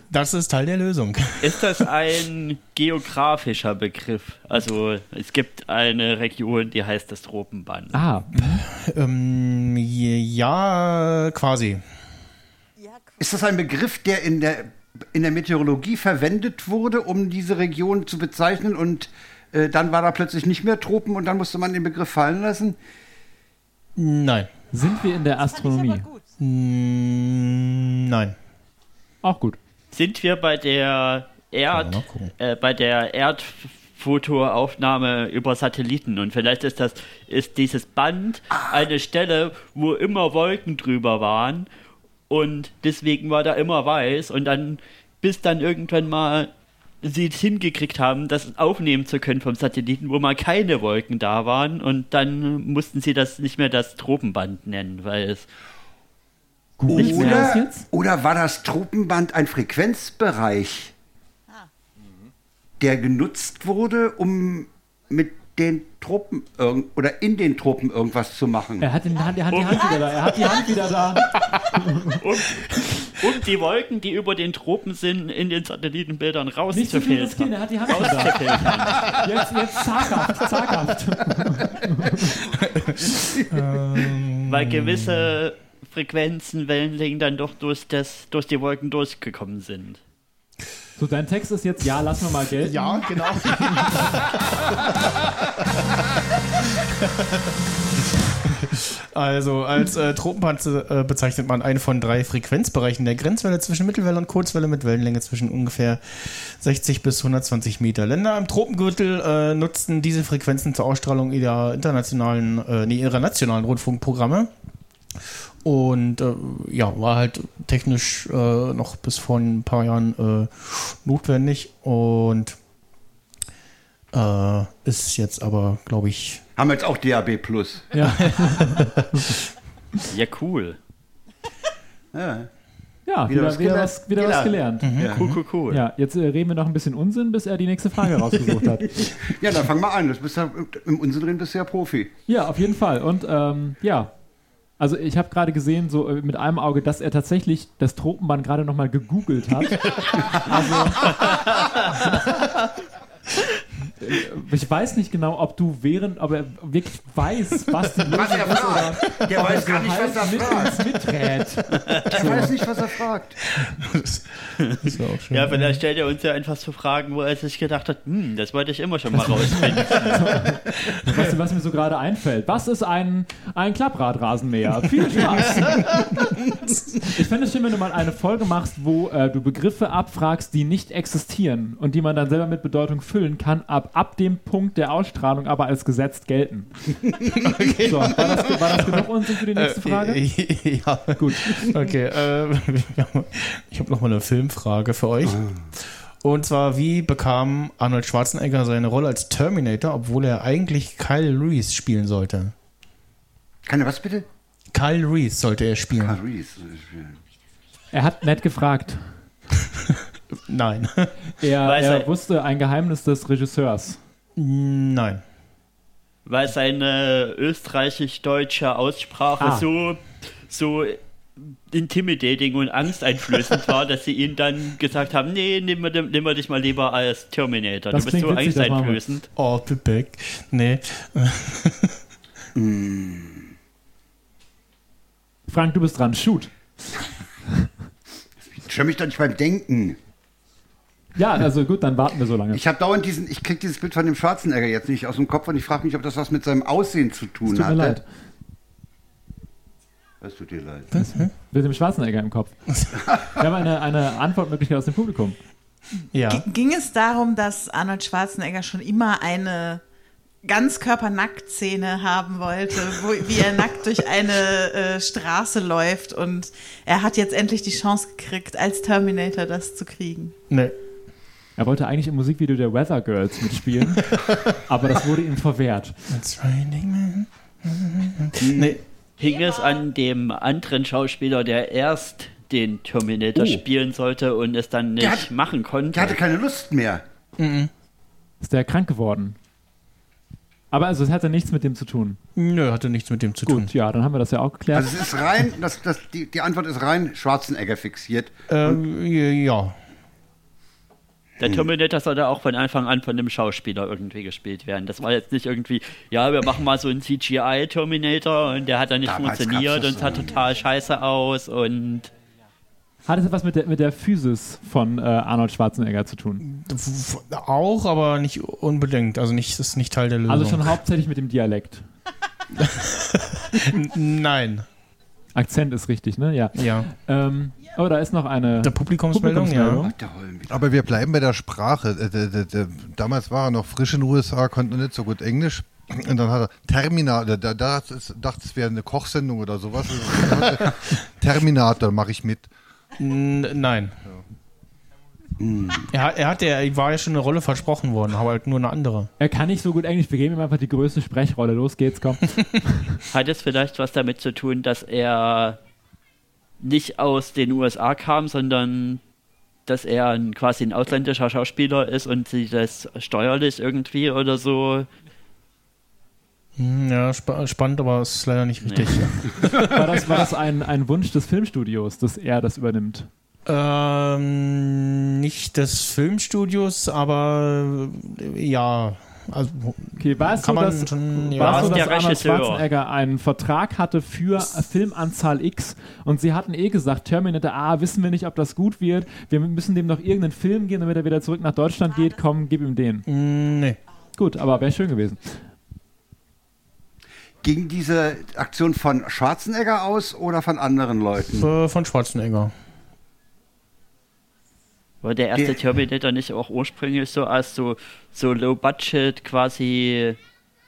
Das ist Teil der Lösung. Ist das ein geografischer Begriff? Also es gibt eine Region, die heißt das Tropenband. Ah, Ähm, ja, quasi. Ist das ein Begriff, der in der, in der Meteorologie verwendet wurde, um diese Region zu bezeichnen und äh, dann war da plötzlich nicht mehr Tropen und dann musste man den Begriff fallen lassen? Nein. sind wir in der Astronomie? Mm, Nein. Auch gut. Sind wir bei der Erd, Kann man mal gucken. äh, bei der Erdfotoaufnahme über Satelliten und vielleicht ist das ist dieses Band eine Stelle, wo immer Wolken drüber waren und deswegen war da immer weiß und dann bis dann irgendwann mal sie es hingekriegt haben, das aufnehmen zu können vom Satelliten, wo mal keine Wolken da waren und dann mussten sie das nicht mehr das Tropenband nennen, weil es Google ich mir das Oder, jetzt? oder war das Tropenband ein Frequenzbereich, der genutzt wurde, um mit den Tropen irg- oder in den Tropen irgendwas zu machen? Er hat, den, er hat Oh. die Hand wieder da. Er hat die Hand wieder da. um, um die Wolken, die über den Tropen sind, in den Satellitenbildern Nicht zu viel rauszufiltern. riskieren, er hat die Hand wieder da. Jetzt, jetzt zaghaft, zaghaft. Mm. Weil gewisse Frequenzen, Wellenlängen dann doch durch, das, durch die Wolken durchgekommen sind. So, dein Text ist jetzt, ja, lass wir mal Geld. Ja, genau. Also als äh, Tropenpanzer äh, bezeichnet man einen von drei Frequenzbereichen der Grenzwelle zwischen Mittelwelle und Kurzwelle mit Wellenlänge zwischen ungefähr 60 bis 120 Meter. Länder im Tropengürtel äh, nutzten diese Frequenzen zur Ausstrahlung ihrer internationalen, äh, nee, ihrer nationalen Rundfunkprogramme. Und äh, ja, war halt technisch äh, noch bis vor ein paar Jahren äh, notwendig und äh, ist jetzt aber, glaube ich, Haben wir jetzt auch DAB Plus? Ja, cool. Ja. Ja, wieder, was wieder, gelernt. Genau. Mhm. was, wieder was gelernt. Cool, cool, cool. Ja, jetzt äh, reden wir noch ein bisschen Unsinn, bis er die nächste Frage rausgesucht hat. ja, dann fang mal an. Du bist ja, Im Unsinn drin bist du ja Profi. Ja, auf jeden Fall. Und ähm, ja, also ich habe gerade gesehen, so äh, mit einem Auge, dass er tatsächlich das Tropenband gerade nochmal gegoogelt hat. also, ich weiß nicht genau, ob du während, ob er wirklich weiß, was die Lösung Was er ist fragt. oder Der ob weiß er so gar nicht, halb was er mit fragt. uns miträt. Ich weiß nicht, was er fragt. Das war auch schön. Ja, vielleicht stellt er uns ja einfach zu Fragen, wo er sich gedacht hat, hm, das wollte ich immer schon mal rausfinden. Was, was mir so gerade einfällt. Was ist ein, ein Klappradrasenmäher? Viel Spaß. ich fände es schön, wenn du mal eine Folge machst, wo äh, du Begriffe abfragst, die nicht existieren und die man dann selber mit Bedeutung füllen kann, ab, ab dem Punkt der Ausstrahlung aber als gesetzt gelten. So, war, das, war das genug Unsinn für die nächste Frage? Äh, ja. Gut. Okay, äh, ich habe nochmal eine Filmfrage für euch. Ah. Und zwar, wie bekam Arnold Schwarzenegger seine Rolle als Terminator, obwohl er eigentlich Kyle Reese spielen sollte? Kann er was bitte? Kyle Reese sollte er spielen. Ah, Reese. Er hat nett gefragt. Nein. Er, Weiß er er- wusste ein Geheimnis des Regisseurs. Nein. weil seine österreichisch-deutsche Aussprache Ah. so, so intimidating und angsteinflößend war, dass sie ihn dann gesagt haben, nee, nehmen wir, nehmen wir dich mal lieber als Terminator. Das du bist so klingt witzig, das machen wir. angsteinflößend. Oh, Pipek. Nee. Frank, du bist dran. Shoot. Ich störe mich doch nicht beim Denken. Ja, also gut, dann warten wir so lange. Ich habe dauernd diesen, ich krieg dieses Bild von dem Schwarzenegger jetzt nicht aus dem Kopf und ich frage mich, ob das was mit seinem Aussehen zu tun Tut mir hatte. leid. Das tut dir leid. Mit dem Schwarzenegger im Kopf. Wir haben eine, eine Antwortmöglichkeit aus dem Publikum. Ja. Ging es darum, dass Arnold Schwarzenegger schon immer eine Ganzkörper-Nacktszene haben wollte, wo, wie er nackt durch eine äh, Straße läuft und er hat jetzt endlich die Chance gekriegt, als Terminator das zu kriegen. Nee. Er wollte eigentlich im Musikvideo der Weather Girls mitspielen, aber das wurde ihm verwehrt. It's raining man. Nee. Hing es an dem anderen Schauspieler, der erst den Terminator spielen sollte und es dann nicht Der hat- machen konnte. Der hatte keine Lust mehr. Ist der krank geworden? Aber also, es hatte nichts mit dem zu tun. Nö, hatte nichts mit dem zu tun. Gut, ja, dann haben wir das ja auch geklärt. Also es ist rein, das, das, die, die Antwort ist rein Schwarzenegger fixiert. Ähm, ja. Der Terminator sollte auch von Anfang an von einem Schauspieler irgendwie gespielt werden. Das war jetzt nicht irgendwie, ja, wir machen mal so einen CGI-Terminator und der hat dann nicht Damals gab's funktioniert das und sah noch nicht. total scheiße aus und Hat es etwas mit der, mit der Physis von äh, Arnold Schwarzenegger zu tun? W- w- Auch, aber nicht unbedingt. Also nicht, ist nicht Teil der Lösung. Also schon hauptsächlich mit dem Dialekt. Nein. Akzent ist richtig, ne? Ja. Ja. Ähm, oh, da ist noch eine. Der Publikumsmeldung, Publikumsmeldung. ja. Der Holm wieder. Aber wir bleiben bei der Sprache. Äh, der- der- der- Damals war er noch frisch in den USA, konnte noch nicht so gut Englisch. Und dann hat er äh, Terminator, da, Ah, da hat es- dachte es wäre eine Kochsendung oder sowas. Terminator mache ich mit. N nein. Er, hat- er hatte, er war ja schon eine Rolle versprochen worden, aber halt nur eine andere. Er kann nicht so gut Englisch, wir geben ihm einfach die größte Sprechrolle. Los geht's, komm. Hat es vielleicht was damit zu tun, dass er nicht aus den USA kam, sondern dass er ein, quasi ein ausländischer Schauspieler ist und sie das steuerlich irgendwie oder so? Hm, Ja, spa spannend, aber es ist leider nicht richtig. War das, war das ein, ein Wunsch des Filmstudios, dass er das übernimmt? Ähm, nicht des Filmstudios, aber äh, ja. Also, Okay, war es Kann so, man dass, schon- ja. war War es es so, dass der Arnold Regisseur? Schwarzenegger einen Vertrag hatte für Filmanzahl X und sie hatten eh gesagt, Terminator A, wissen wir nicht, ob das gut wird, wir müssen dem noch irgendeinen Film geben, damit er wieder zurück nach Deutschland geht, komm, gib ihm den. mh, nee. Gut, aber wäre schön gewesen. Ging diese Aktion von Schwarzenegger aus oder von anderen Leuten? Äh, von Schwarzenegger. War der erste Ja. Terminator nicht auch ursprünglich so als so, so Low-Budget quasi